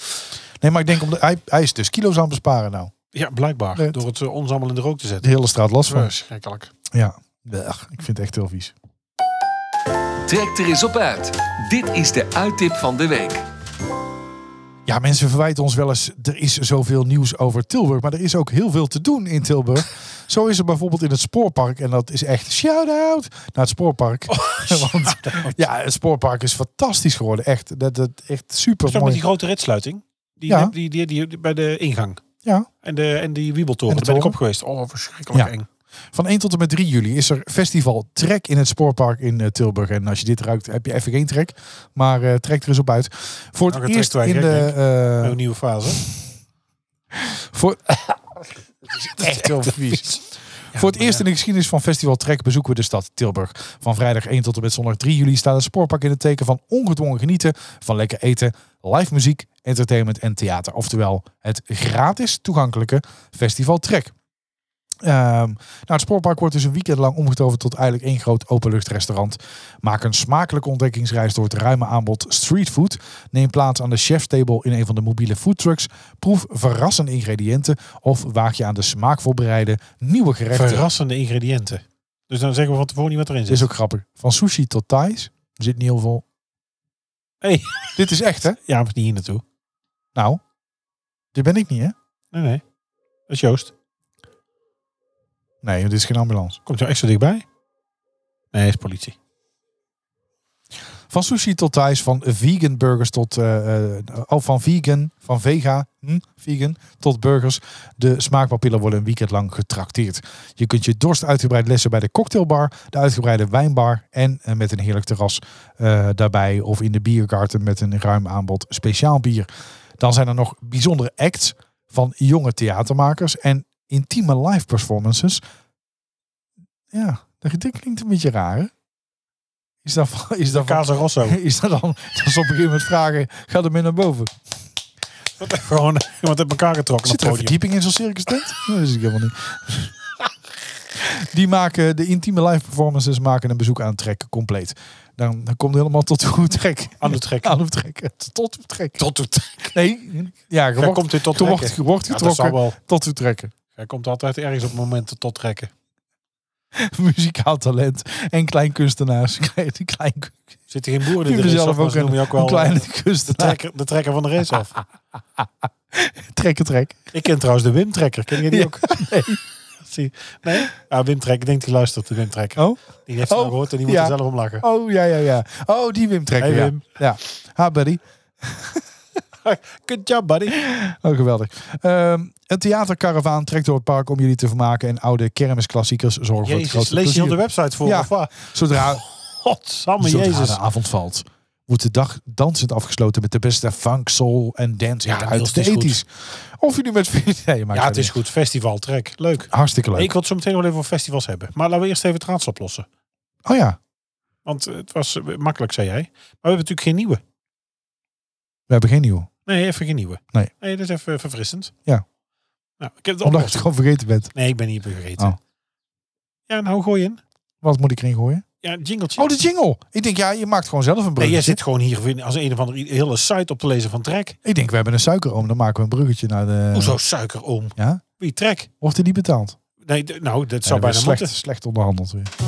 Nee, maar ik denk, omdat hij, hij is dus kilo's aan het besparen nou. Ja, blijkbaar. Net. Door het eh, ons allemaal in de rook te De zetten. hele straat last van. Verschrikkelijk. Ja. Ugh, ik vind het echt heel vies. Trek er eens op uit. Dit is de uittip van de week. Ja, mensen verwijten ons wel eens, er is zoveel nieuws over Tilburg. Maar er is ook heel veel te doen in Tilburg. Zo is er bijvoorbeeld in het spoorpark, en dat is echt shout-out naar het spoorpark. Oh, Want ja, het spoorpark is fantastisch geworden. Echt, dat, dat, echt Is super dat met mooi. die grote ritsluiting? Die, Ja. die, die, die, die- bij de ingang. Ja. En, de, en die wiebeltoren. En de Daar ben ik toren. op geweest. Oh, verschrikkelijk Ja. eng. Van 1 tot en met 3 juli is er festival Trek in het spoorpark in eh, Tilburg. En als je dit ruikt, heb je even geen trek. Maar eh, trek er eens op uit. Voor het Nou, dat eerst trekt in wij gek, de... eh, Een nieuwe fase. Voor... echt heel vies. Voor het maar eerst ja. in de geschiedenis van Festival Trek bezoeken we de stad Tilburg. Van vrijdag 1 tot en met zondag 3 juli staat het spoorpak in het teken van ongedwongen genieten van lekker eten, live muziek, entertainment en theater. Oftewel het gratis toegankelijke Festival Trek. Ehm, nou, het spoorpark wordt dus een weekend lang omgetoverd tot eigenlijk één groot openluchtrestaurant. Maak een smakelijke ontdekkingsreis door het ruime aanbod streetfood. Neem plaats aan de chef's table in een van de mobiele foodtrucks. Proef verrassende ingrediënten of waag je aan de smaakvol bereide nieuwe gerechten. Verrassende ingrediënten. Dus dan zeggen we van tevoren niet wat erin Dit zit. eh. is ook grappig. Van sushi tot Thais. Er zit niet heel veel. Hey. Dit is echt, hè? Ja, maar niet hier naartoe. Nou, dit ben ik niet, hè? Nee, nee. Dat is Joost. Nee, dit is geen ambulance. Komt jou extra dichtbij? Nee, is politie. Van sushi tot Thais, van vegan burgers tot. eh eh, oh, van vegan, van vega, hm, vegan tot burgers. De smaakpapillen worden een weekend lang getrakteerd. Je kunt je dorst uitgebreid lessen bij de cocktailbar, de uitgebreide wijnbar en eh, met een heerlijk terras eh, daarbij. Of in de biergarten met een ruim aanbod speciaal bier. Dan zijn er nog bijzondere acts van jonge theatermakers en intieme live performances. Ja, dat- dit klinkt een beetje raar. hè? Is dat, van- is dat van- Casa Rosso. is dat dan, dat is op een gegeven moment vragen, ga er mee naar boven. Gewoon iemand uit elkaar getrokken op Zit het er een podium. verdieping in zo'n circus tent? Nee, Dat is ik helemaal niet. Die maken de intieme live performances, maken een bezoek aan het trek compleet. Dan, dan komt het helemaal tot hoe trek. Aan de trek. Aan het trekken. Tot hoe trek. Tot het Nee, ja, Jij gewacht, komt dit tot tot wordt, trekken. wordt Ja, dat getrokken zal wel. tot hoe trekken. Jij komt altijd ergens op momenten tot trekken. Muzikaal talent en klein kunstenaars. Die klein, Zit er geen boer in die de race af, zelf maar ook ze een, noemen je ook een wel kleine eh, de, kunstenaar. trekker, de trekker van de race af. Trekken, trek. Ik ken trouwens de Wim Trekker. Ken je die Ja, ook? Nee. nee? Ah, Wim Trekker. Ik denk die luistert, de Wim Trekker. Oh? Die heeft het Oh, nou gehoord en die moet ja. er zelf om lachen. Oh, ja, ja, ja. Oh, die Wim trekken. Hey, ja. Wim. ja. Ha, buddy. Good job, buddy. Oh, geweldig. Ehm, een theaterkaravaan trekt door het park om jullie te vermaken. En oude kermisklassiekers zorgen voor het Jezus, grootste lees je plezier. op de website voor. Ja. of wat? Zodra, Godsamme zodra Jezus. de avond valt, wordt de dag dansend afgesloten met de beste funk, soul en dance Ja, hit Niels, uit de het is goed. 80s. Of jullie met... Nee, maakt Ja, het is niet. goed. Festival, trek. Leuk. Hartstikke leuk. Ik wil het zo meteen wel even over festivals hebben. Maar laten we eerst even het raadsel oplossen. Oh ja, Want eh, het was eh, makkelijk, zei jij. Maar we hebben natuurlijk geen nieuwe. we hebben geen nieuwe. Nee, even geen nieuwe. Nee. Nee, dat is even verfrissend. Ja. Nou, ik heb het Omdat je het opgelost. gewoon vergeten bent. Nee, ik ben niet vergeten. Oh. Ja, nou gooi in. Wat moet ik erin gooien? Ja, jingletje. Oh, de jingle. Ik denk, ja, je maakt gewoon zelf een Nee, jij bruggetje. zit gewoon hier weer als een of andere hele site op te lezen van Trek. ik denk, we hebben een suikeroom. Dan maken we een bruggetje naar de... Hoezo suikeroom? Ja? Wie Trek? Wordt er niet betaald? Nee, d- nou, dat Ja, zou dat is bijna slecht, moeten. slecht onderhandeld weer.